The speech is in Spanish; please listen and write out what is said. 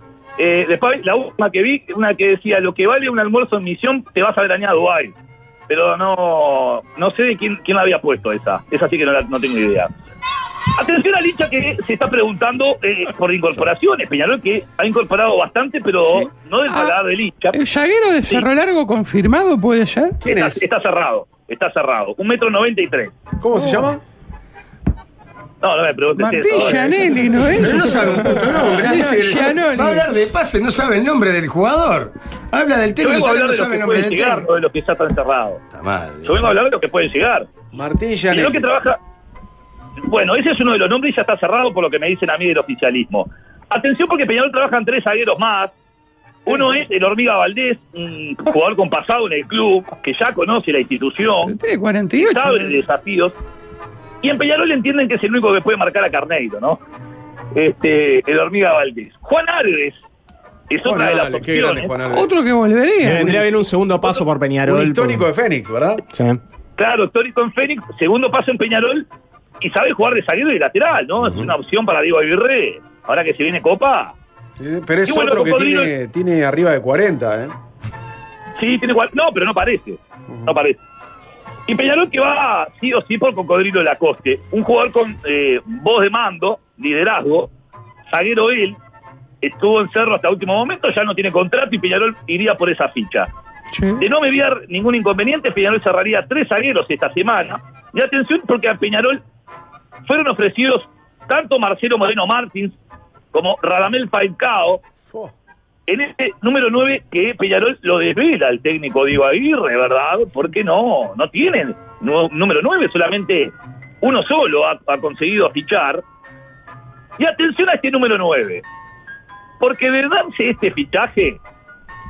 Eh, después, la última que vi, una que decía, lo que vale un almuerzo en misión, te vas a veranear a Dubái. Pero no, no sé de quién, quién la había puesto esa. Esa sí que no, la- no tengo idea. Atención al hincha que se está preguntando eh, por incorporaciones. Peñarol que ha incorporado bastante, pero no del paladar del hincha. ¿El zaguero de Cerro Largo confirmado puede ser? Está, está cerrado, está cerrado. Un metro noventa y tres. ¿Cómo se llama? No, no me preguntes Martín eso. Gianelli, ¿no es? Pero no sabe un puto nombre. dice- Gianoli. va a hablar de pase, no sabe el nombre del jugador. Habla del Yo técnico, vengo a sabe- hablar no de los sabe que el nombre pueden del llegar, técnico. no de los que ya están cerrados. Yo vengo a hablar de los que pueden llegar. Martín Y lo que trabaja. Bueno, ese es uno de los nombres y ya está cerrado por lo que me dicen a mí del oficialismo. Atención porque Peñarol trabajan tres zagueros más. Uno es el Hormiga Valdés, un jugador con pasado en el club, que ya conoce la institución, Tiene 48. sabe de desafíos. Y en Peñarol entienden que es el único que puede marcar a Carneiro, ¿no? Este, el Hormiga Valdés. Juan Alves es Juan otra de las Alves, qué grande opciones. Juan Alves. Otro que volvería. Me vendría bien un segundo paso por Peñarol. Un histórico por- de Fénix, ¿verdad? Sí. Claro, histórico en Fénix, segundo paso en Peñarol y sabe jugar de salida y de lateral, ¿no? Es una opción para Diego Aguirre. Ahora que se viene Copa, Eh, Pero es Y bueno, otro que Cocodrilo- tiene, tiene arriba de 40, ¿eh? sí, tiene cual... No, pero no parece. No parece. Y Peñarol que va sí o sí por Cocodrilo Lacoste. Un jugador con eh, voz de mando, liderazgo, zaguero él, estuvo en Cerro hasta último momento, ya no tiene contrato y Peñarol iría por esa ficha. De no mediar ningún inconveniente, Peñarol cerraría tres zagueros esta semana. Y atención porque a Peñarol fueron ofrecidos tanto Marcelo Moreno Martins como Radamel Falcao. En este número 9 que Peñarol lo desvela al técnico Diego Aguirre, ¿verdad? Porque no, no tienen nu- número 9, solamente uno solo ha, ha conseguido fichar. Y atención a este número 9, porque de darse este fichaje,